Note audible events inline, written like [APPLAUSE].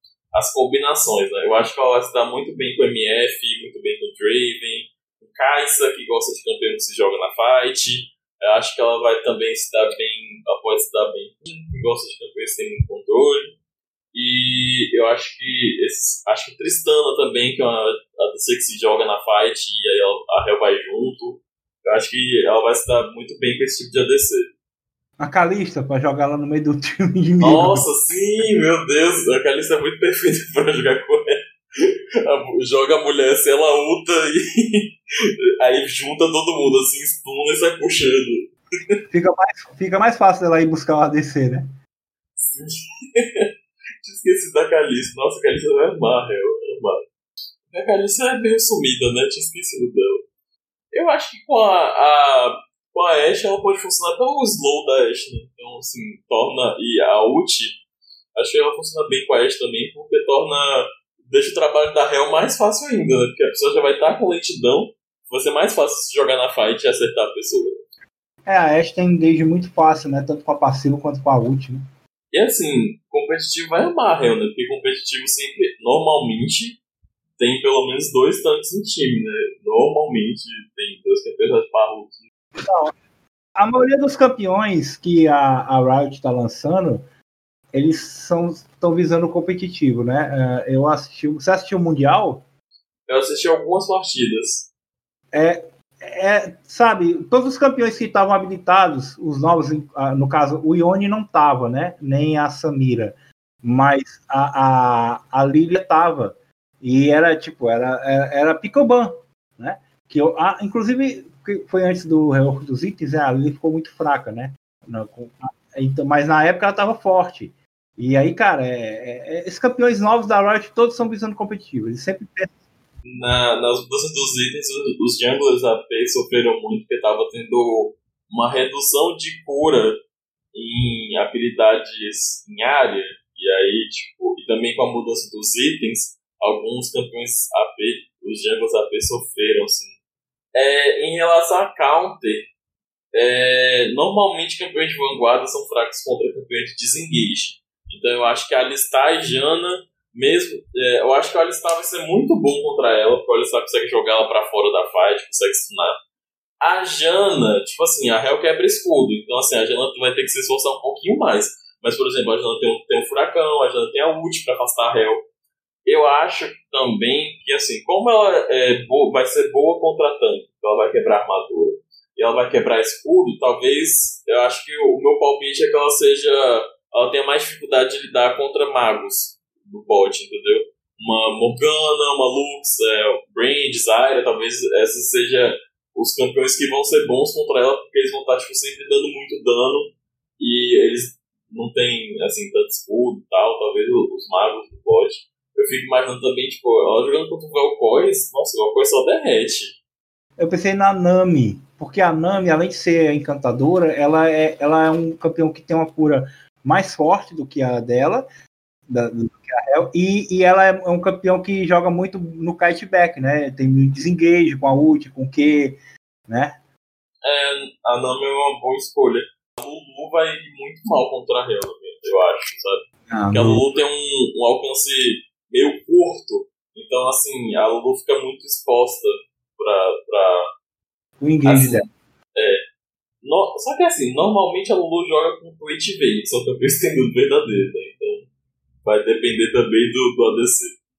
às combinações, né? Eu acho que ela se dar muito bem com o MF, muito bem com o Draven, Kaisa, que gosta de campeão que se joga na fight. Eu acho que ela vai também se dar bem, ela pode se dar bem que gosta de campeões que tem muito controle. E eu acho que acho que Tristana também, que é uma a que se joga na fight e aí a Hell vai junto. Eu acho que ela vai se dar muito bem com esse tipo de ADC. A Kalista, pra jogar lá no meio do [LAUGHS] time inimigo. Nossa, sim, meu Deus, a Kalista é muito perfeita [LAUGHS] pra jogar com ela joga a mulher, se ela ulta e [LAUGHS] aí junta todo mundo, assim, stuna e sai puxando. Fica mais, fica mais fácil dela ir buscar o ADC, né? Sim. Tinha esquecido da Calista. Nossa, a Calista vai amar, eu amar. A Calista é meio sumida, né? Tinha esquecido dela. Eu acho que com a, a, com a Ashe ela pode funcionar pelo slow da Ashe, né? Então, assim, torna. E a ult, acho que ela funciona bem com a Ashe também, porque torna deixa o trabalho da Hell mais fácil ainda, né? Porque a pessoa já vai estar com lentidão, vai ser mais fácil se jogar na fight e acertar a pessoa. É, a Ashe tem engage muito fácil, né? Tanto com a passiva quanto com a ult, né? E assim, competitivo vai amar a Hell, né? Porque competitivo sempre, normalmente, tem pelo menos dois tanques no time, né? Normalmente tem dois campeões parrudos. A maioria dos campeões que a, a Riot está lançando eles são estão visando o competitivo, né? É, eu assisti, você assistiu o mundial? Eu assisti algumas partidas. É, é, sabe, todos os campeões que estavam habilitados, os novos, no caso, o Ione não tava, né? Nem a Samira, mas a, a, a Lilia tava. E era tipo, era, era, era Picoban? Que eu, a, inclusive, foi antes do rework dos itens, né? a Lilia ficou muito fraca, né? Então, mas na época ela estava forte. E aí, cara, é, é, é, esses campeões novos da Riot todos são visando competitivo. Eles sempre pensam. Na, nas mudanças dos itens, os, junglers AP sofreram muito porque tava tendo uma redução de cura em habilidades em área. E aí, tipo, e também com a mudança dos itens, alguns campeões AP, os junglers AP sofreram, assim. É, em relação a counter, é, normalmente campeões de vanguarda são fracos contra campeões de disengage. Então eu acho que a Alistar e Jana, mesmo. É, eu acho que a Alistar vai ser muito bom contra ela, porque a Alistar consegue jogar ela pra fora da fight, consegue stunar. A Jana, tipo assim, a Hell quebra escudo, então assim, a Jana vai ter que se esforçar um pouquinho mais. Mas, por exemplo, a Jana tem um, tem um furacão, a Jana tem a ult pra afastar a Hell. Eu acho também que, assim, como ela é boa, vai ser boa contra tanque, então ela vai quebrar armadura e ela vai quebrar escudo, talvez eu acho que o meu palpite é que ela seja ela tenha mais dificuldade de lidar contra magos do bot, entendeu? Uma Morgana, uma Lux, é, Brand, Zyra, talvez esses sejam os campeões que vão ser bons contra ela, porque eles vão estar tipo, sempre dando muito dano e eles não têm assim, tanto escudo e tal, talvez os magos do bot. Eu fico imaginando também, tipo, ela jogando contra o Vel'Koz, nossa, o Vel'Koz só derrete. Eu pensei na Nami, porque a Nami, além de ser encantadora, ela é, ela é um campeão que tem uma cura mais forte do que a dela, da, do que a Hell, e, e ela é, é um campeão que joga muito no kiteback, né? Tem desengage com a ult, com o Q, né? É, a Nami é uma boa escolha. A Lulu vai muito mal contra a Hell, eu acho, sabe? Ah, Porque a Lulu tem um, um alcance meio curto, então assim, a Lulu fica muito exposta pra. pra o engage assim, dela. É, no, só que assim, normalmente a Lulu joga com Twitch V, só que eu tenho verdadeiro, né? Então vai depender também do, do ADC.